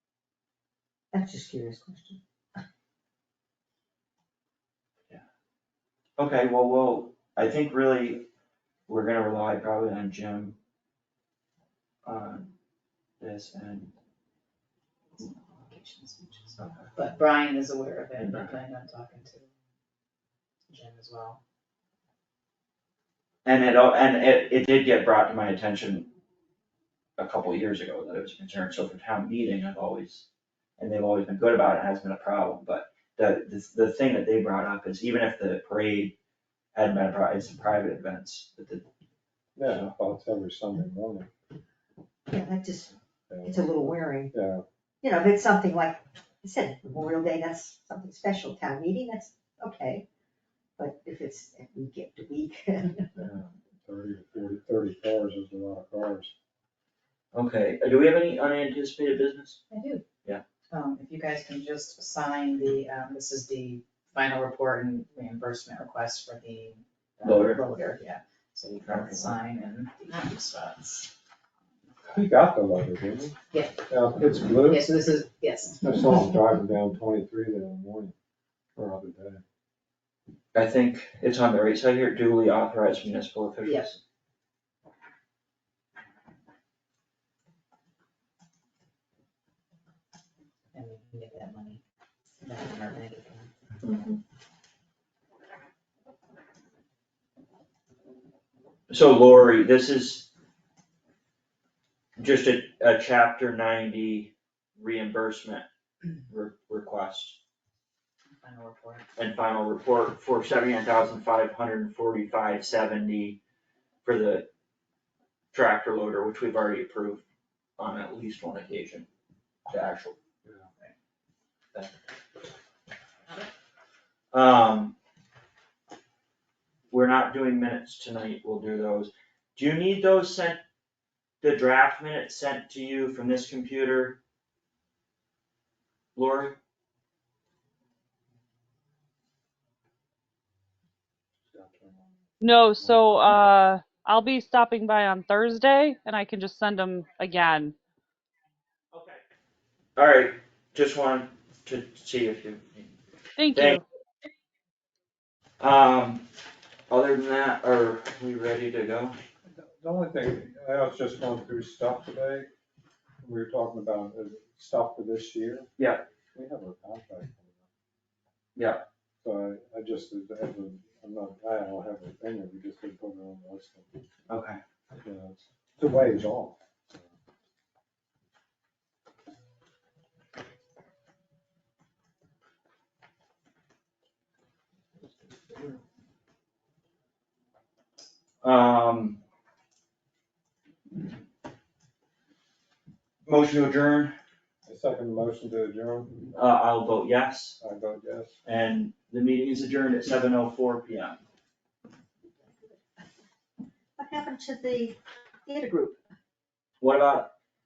That's just curious question. Okay, well, well, I think really, we're gonna rely probably on Jim. On this and, okay, But Brian is aware of it, and I plan on talking to Jim as well. and it, al- and it, it did get brought to my attention. A couple of years ago that it was a concern, so for town meeting, I've always, and they've always been good about it, it hasn't been a problem, but. The, the, the thing that they brought up is even if the parade hadn't been, a pri- it's a private events, that the Yeah, well, it's every Sunday morning. Yeah, that just, yeah. it's a little wearing. Yeah, You know, if it's something like, I said, Memorial Day, that's something special, town meeting, that's okay. But if it's week after week, yeah, thirty or forty, thirty cars is a lot of cars. Okay, do we have any unanticipated business? I do. Yeah. Um, if you guys can just sign the, um, this is the final report and reimbursement request for the. uh, Loader. Loader, yeah, so you can sign in the two spots. He got the letter, didn't he? Yeah. Now, it's blue. Yeah, so this is, yes, I saw him driving down twenty-three the other morning, or other day. I think it's on the right side here, duly authorized municipal officials. Yes. and we can get that money. back in our bank account. So Lori, this is just a, a chapter ninety reimbursement re- request Final report. and final report for seventy-nine thousand five hundred and forty-five seventy for the tractor loader, which we've already approved on at least one occasion, the actual. Um, we're not doing minutes tonight, we'll do those. Do you need those sent, the draft minutes sent to you from this computer? Lori? No, so uh, I'll be stopping by on Thursday and I can just send them again. Okay. Alright, just wanted to see if you. Thank you. Thank- Um, other than that, are we ready to go? The only thing, I was just going through stuff today, we were talking about uh, stuff for this year. Yeah. We have a contract. coming up. Yeah. So I, I just, I haven't- I'm not, I don't have a thing, we just didn't put it on the list. Okay. you know, it's Two ways off. Um. Motion to adjourn, A second motion to adjourn, uh, I'll vote yes, I vote yes. and the meeting is adjourned at seven oh four P M. what happened to the theater group? What about,